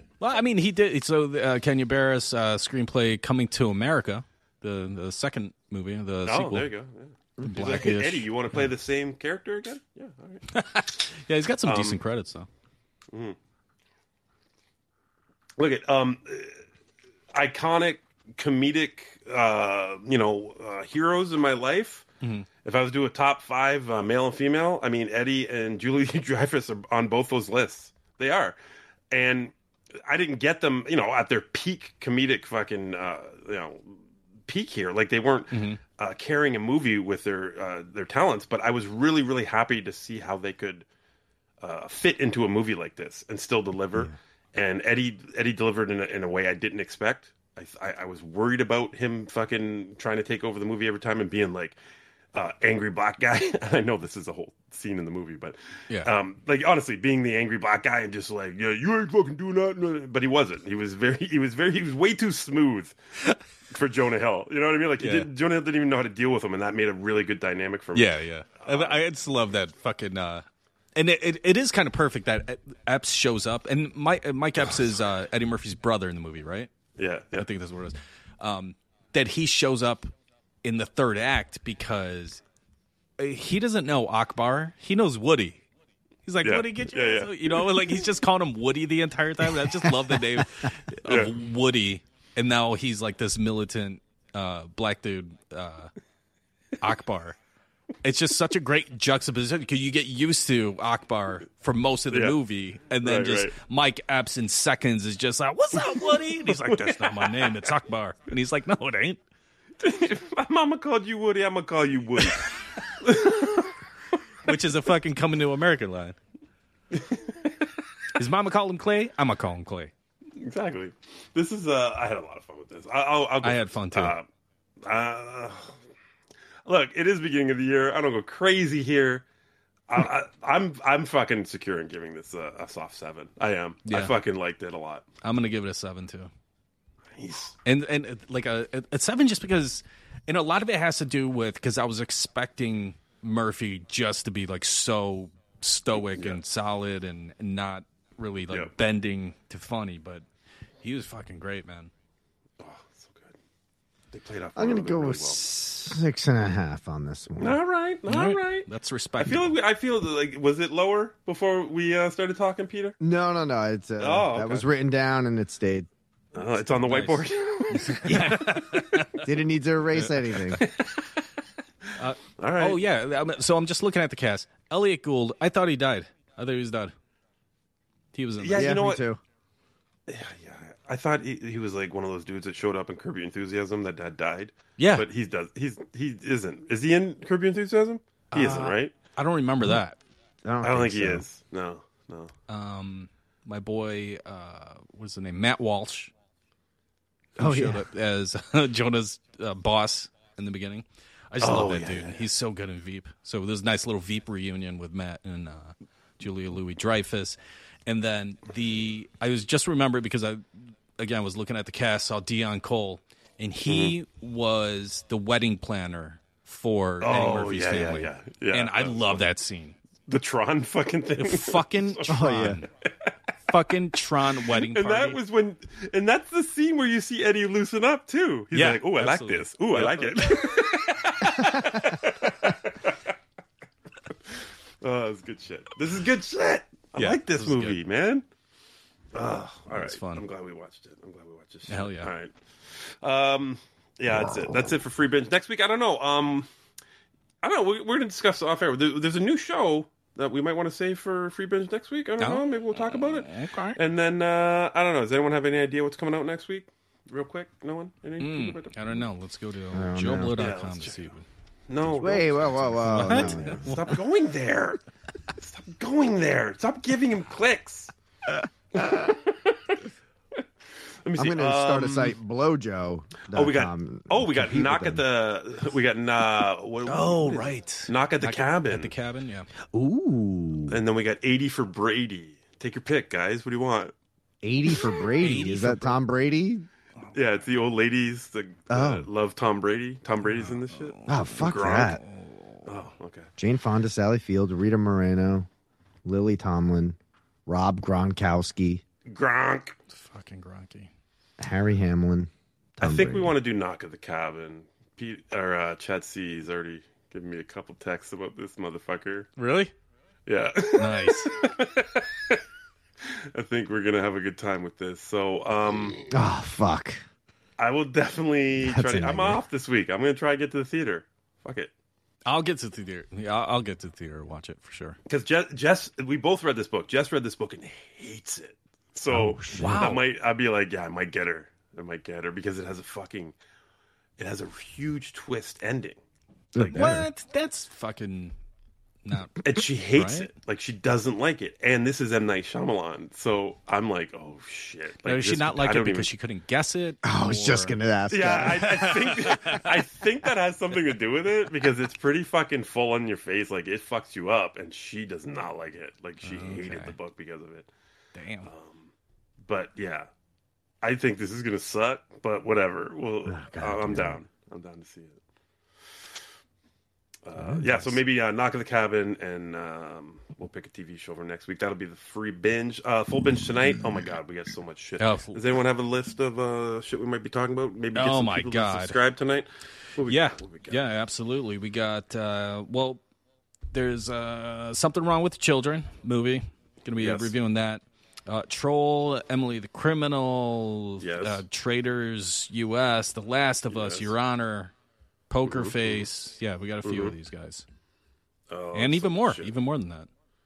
Well, I mean, he did. So uh, Kenya Barris uh, screenplay "Coming to America," the the second movie, the Oh, sequel. there you go. Yeah. He's like, hey, Eddie, you want to play the same character again? Yeah. All right. Yeah, he's got some Um, decent credits though. Look at um, uh, iconic comedic, uh, you know, uh, heroes in my life. If I was to do a top five, uh, male and female, I mean Eddie and Julia Dreyfus are on both those lists. They are, and I didn't get them, you know, at their peak comedic fucking, uh, you know, peak here. Like they weren't uh, carrying a movie with their uh, their talents, but I was really, really happy to see how they could uh, fit into a movie like this and still deliver. And Eddie Eddie delivered in a, in a way I didn't expect. I, I I was worried about him fucking trying to take over the movie every time and being like uh, angry black guy. I know this is a whole scene in the movie, but Yeah. um, like honestly, being the angry black guy and just like yeah, you ain't fucking doing that. But he wasn't. He was very he was very he was way too smooth for Jonah Hill. You know what I mean? Like he Yeah. did, Jonah Hill didn't even know how to deal with him, and that made a really good dynamic for him. Yeah, yeah. I, I just love that fucking. Uh, and it, it, it is kind of perfect that Epps shows up, and Mike, Mike Epps is uh, Eddie Murphy's brother in the movie, right? Yeah, yeah. I think that's what it is. Um, that he shows up in the third act because uh, he doesn't know Akbar. He knows Woody. He's like, Yeah. Woody, get your Yeah, yeah. You know, like he's just calling him Woody the entire time. I just love the name of Woody. And now he's like this militant uh, black dude, uh, Akbar. It's just such a great juxtaposition because you get used to Akbar for most of the Yeah. movie, and then Right, just right. Mike Epps in seconds is just like, "What's up, Woody?" And he's like, "That's not my name. It's Akbar." And he's like, "No, it ain't." My mama called you Woody. I'm gonna call you Woody. Which is a fucking coming to America line. His mama called him Clay. I'm gonna call him Clay. exactly. This is. Uh, I had a lot of fun with this. I, I'll, I'll go I had fun, too. Uh, uh, look, it is beginning of the year. I don't go crazy here. I, I, I'm I'm fucking secure in giving this a, a soft seven. I am. I fucking liked it a lot. I'm gonna give it a seven too. Nice. and and like a, a seven just because and a lot of it has to do with because i was expecting murphy just to be like so stoic and solid and not really like Yeah. bending to funny but he was fucking great man. They played off. I'm gonna go really with well. six and a half on this one. All right, all right. that's I respectable feel like we, I feel like was it lower before we uh, started talking, Peter? No, no, no. It's uh, Oh, that was written down and it stayed. Uh, it's on the Nice. whiteboard. Didn't need to erase anything. all right. oh yeah I'm- so i'm just looking at the cast elliot gould i thought he died i thought he was dead he was in Yeah, this. you yeah, know me what? too. Yeah, yeah. I thought he, he was like one of those dudes that showed up in Curb Your Enthusiasm that had died. Yeah. but he does. He's he isn't. Is he in Curb Your Enthusiasm? He isn't, right? i don't remember that I don't think he so. is. No, no. um my boy uh what's the name matt walsh who Oh, showed yeah. up as Jonah's uh, boss in the beginning. I just Oh, love that yeah, dude. yeah, yeah. He's so good in Veep. So there's a nice little Veep reunion with Matt and uh, Julia Louis Dreyfus, and then the I was just remembering because I again was looking at the cast, saw Deon Cole, and he Mm-hmm. was the wedding planner for Eddie Oh, Murphy's yeah, family. yeah. Yeah, and I love that scene. The Tron fucking thing. Fucking Oh, Tron. Fucking Tron wedding And that was when, and that's the scene where you see Eddie loosen up too. He's Yeah, like, "Oh, I like this. Oh, I like it." oh, it's good shit. This is good shit. I Yeah, like this, this is movie, man. Oh, all right. It's fun. I'm glad we watched it. I'm glad we watched this. Shit. Hell yeah. All right. Um, yeah, that's it. That's it for free binge. Next week, I don't know. Um, I don't know. We, we're gonna discuss off air. There, there's a new show that we might want to save for free binge next week. I don't Oh. know. Maybe we'll talk about it. Okay. And then uh, I don't know. Does anyone have any idea what's coming out next week? Real quick, no one. Any? Mm, I don't know. Let's go to don't joeblow.com Yeah, to see. No. Wait, whoa, whoa, whoa. What? no, no. Stop going there. Stop going there. Stop giving him clicks. Let me see. I'm gonna start a Um, site, blowjoe. Oh, we got. Oh, we got knock at the. We got. Uh, what, Oh, what is it? right. Knock at the Knock cabin. At the cabin, yeah. Ooh, and then we got eighty for Brady. Take your pick, guys. What do you want? 80 for Brady. 80 Is for that Tom Brady? Yeah, it's the old ladies that Oh. uh, love Tom Brady. Tom Brady's in this shit. Oh, fuck Gronk. that. Oh, okay. Jane Fonda, Sally Field, Rita Moreno, Lily Tomlin, Rob Gronkowski, Gronk. Fucking Gronky. Harry Hamlin. I Tom think we want to do knock at the cabin. Pete or uh, Chad C is already giving me a couple texts about this motherfucker. Really? Yeah, Nice. I think we're gonna have a good time with this. So, um, Oh, fuck. I will definitely That's try. To, I'm off this week. I'm gonna try to get to the theater. Fuck it. I'll get to the theater. Yeah, I'll I'll get to the theater and watch it for sure. Because Jess, Jess, we both read this book. Jess read this book and hates it. So oh, Wow. that might I'd be like, yeah, I might get her. I might get her because it has a fucking, it has a huge twist ending. Like What? That's fucking not. and she hates Right? it. Like she doesn't like it. And this is M Night Shyamalan, so I'm like, oh shit. Like, Does she this- not like I it because even- she couldn't guess it? Oh, I was just going to ask. Yeah. I, I think I think that has something to do with it because it's pretty fucking full on your face. Like it fucks you up, and she does not like it. Like she oh, hated the book because of it. Damn. Um, but yeah, I think this is gonna suck. But whatever. Well, Oh, God I'm damn. down. I'm down to see it. Uh, yeah, so maybe uh, knock at the cabin, and um, we'll pick a TV show for next week. That'll be the free binge, uh, full binge tonight. Oh my god, we got so much shit. Oh, Does anyone have a list of uh, shit we might be talking about? Maybe get Oh some my people God. to subscribe tonight. Yeah, yeah, absolutely. We got uh, well. There's uh, something wrong with the children movie. Going to be Yes. reviewing that. Uh, Troll, Emily the Criminal, Yes. uh, Traitors U.S., The Last of Us, Your Honor, Poker Face. Yeah, we got a few of these guys, Oh, and even more, shit. even more than that.